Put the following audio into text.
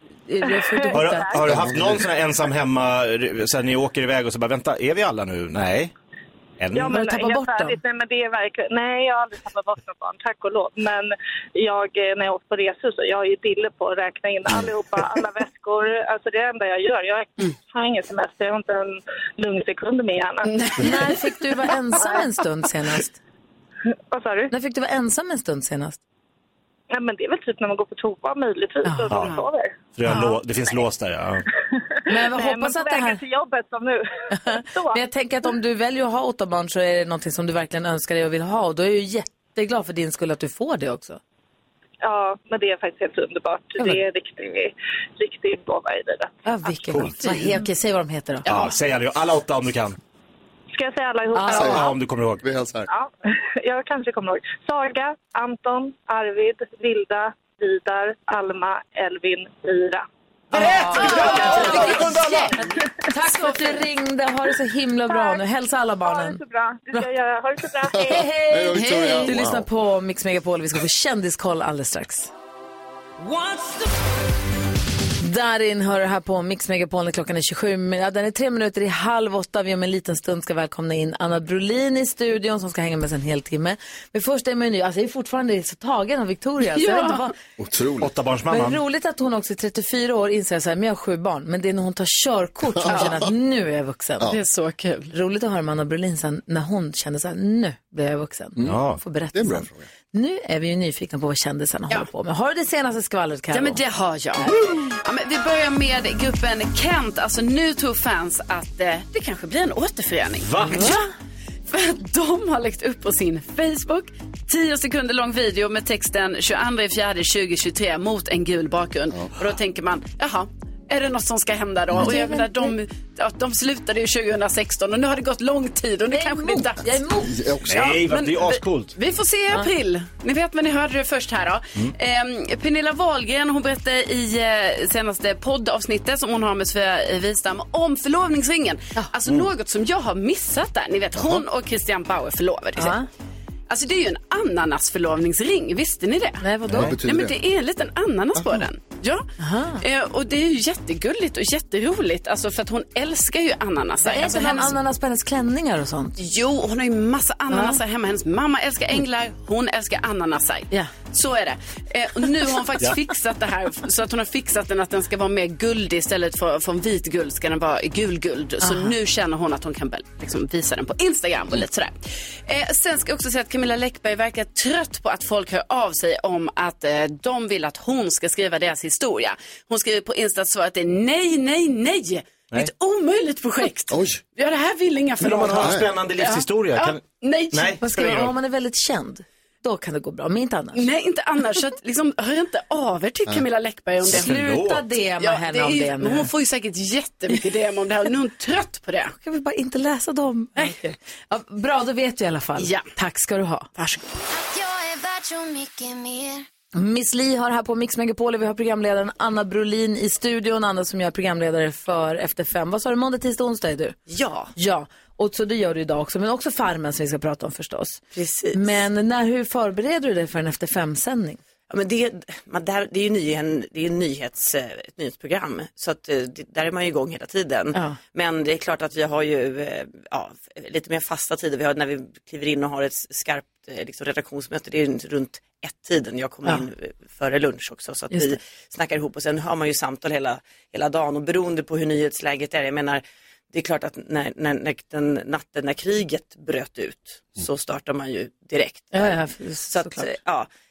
jag får inte Har, ihop du- det. har du haft någon sån här ensam hemma, så här, ni åker iväg och så bara vänta, är vi alla nu? Nej. Mm. En... Ja, men, helt ärligt, Nej, men det är verkligen... Nej, jag har aldrig tappat bort något barn, tack och lov. Men jag, eh, när jag åker på resor så jag har ju dille på att räkna in Mm. allihopa, alla väskor. Alltså det är det enda jag gör. Jag har ingen semester, jag har inte en lugn sekund i min hjärna. När fick du vara ensam en stund senast? Vad sa du? När fick du vara ensam en stund senast? Nej, men det är väl typ när man går på toa möjligtvis och Jaha. de sover. För det, har lå... det finns lås där ja. Men jag Nej, hoppas men på att det här... vägen till jobbet som nu. Men jag tänker att om du väljer att ha åtta barn så är det någonting som du verkligen önskar dig och vill ha. Och då är jag ju jätteglad för din skull att du får det också. Ja, men det är faktiskt helt underbart. Ja, men- Det är riktigt, riktigt gåva i livet. Ja, vilken Coolt. vad he- Okej, säg vad de heter då. ja. Säg alla, alla åtta om du kan. Ska jag säga allihopa? Ja, om du kommer ihåg. Vi hälsar. Ja, jag kanske kommer ihåg. Saga, Anton, Arvid, Vilda, Vidar, Alma, Elvin, Ira. Tack för att du ringde. Ha det så himla bra nu. Hälsa alla Ha det barnen. så bra. Det ska jag göra. Ha det så bra. Hej, Hej då, hej! Victoria. Du Wow. lyssnar på Mix Megapol. Vi ska få kändiskoll alldeles strax. Darin hör det här på Mix Megapol när klockan är 27. min- Ja, den är tre minuter i halv åtta. Vi om en liten stund ska välkomna in Anna Brolin i studion som ska hänga med oss en hel timme. Men först är man ju ny. Alltså jag är fortfarande så tagen av Victoria. Så jag vet inte vad... Otroligt. Men Åttabarnsmamman. roligt att hon också i 34 år inser så här, men jag har sju barn. Men det är när hon tar körkort som hon känner att nu är jag vuxen. Det är så kul. Roligt att höra med Anna Brolin sen när hon kände så här, nu blir jag vuxen. Ja. Får berätta Mm. Det är en bra sen. fråga. Nu är vi ju nyfikna på vad kändisarna håller på med. Har du det senaste skvallret Carro? Ja, men det har jag. Ja, men vi börjar med gruppen Kent. Alltså nu tror fans att eh, det kanske blir en återförening. Mm. Va? Ja, för att de har lagt upp på sin Facebook 10 sekunder lång video med texten 22 fjärde 2023 mot en gul bakgrund. Och då tänker man, jaha. Är det något som ska hända då? Mm. Och jag menar, de, ja, de slutade ju 2016 och nu har det gått lång tid och nu Jag är kanske det är emot. dags. Jag är emot. Jag är också. Nej, vad- Men det är ju ascoolt. Vi får se i april. Ni vet, men ni hörde det först här. Då. Mm. Eh, Pernilla Wahlgren hon berättade i eh, senaste poddavsnittet som hon har med Sofia eh, Wistam om förlovningsringen. Alltså Mm. något som jag har missat där. Ni vet, hon och Christian Bauer förlovade sig. Ja. Alltså det är ju en ananasförlovningsring. Visste ni det? Nej, vadå? Vad betyder Nej, men det? det är en liten ananas på den. Ja. Eh, och det är ju jättegulligt och jätteroligt. Alltså för att hon älskar ju ananasar. Är alltså, inte hennes... ananas på hennes klänningar och sånt? Jo, hon har ju massa ananasar hemma. Hennes mamma älskar änglar, hon älskar ananasar. Ja. Så är det. Eh, och nu har hon faktiskt Ja. fixat det här så att hon har fixat den att den ska vara mer guldig istället för från vit guld ska den vara gulguld. Så Aha. nu känner hon att hon kan väl liksom visa den på Instagram och lite sådär. Eh, sen ska jag också säga att Camilla Läckberg verkar trött på att folk hör av sig om att eh, de vill att hon ska skriva deras historia. Hon skriver på Insta att svaret är nej, nej, nej. Det är Nej. ett omöjligt projekt. Oj. Ja, det här vill inga Men om man har en förlag. spännande livshistoria, Ja. kan- Ja, nej, Nej, Vad ska spelar ingen man, roll. om man är väldigt känd, då kan det gå bra, men inte annars. Nej, inte annars. Så att, liksom, hör inte av er till Nej. Camilla Läckberg om det. Sluta DMa henne är om ju- det nu. Hon får ju säkert jättemycket DM om det här och nu är hon trött på det. Kan vi bara inte läsa dem? Ja, bra, då vet du i alla fall. Ja. Tack ska du ha. Varsågod. Jag är värd så mycket mer. Miss Li har här på Mix Megapol och vi har programledaren Anna Brolin i studion. Anna som jag är programledare för Efter fem. Vad sa du, måndag, tisdag, onsdag är du? Ja. Ja, och så det gör du idag också. Men också Farmen som vi ska prata om förstås. Precis. Men när, hur förbereder du dig för en Efter fem-sändning? Ja, men det, man, där, det är ju ny, en, det är en nyhets, eh, ett nyhetsprogram, så att, eh, det, där är man ju igång hela tiden. Ja. Men det är klart att vi har ju eh, ja, f- lite mer fasta tider. Vi har, när vi kliver in och har ett skarpt eh, liksom, redaktionsmöte, det är ju runt ett-tiden. Jag kommer Ja. in eh, före lunch också, så att Just vi det. snackar ihop och sen har man ju samtal hela, hela dagen och beroende på hur nyhetsläget är, jag menar, det är klart att när, när, när den natten när kriget bröt ut så startar man ju direkt. Mm. Ja, ja, så att, eh, ja.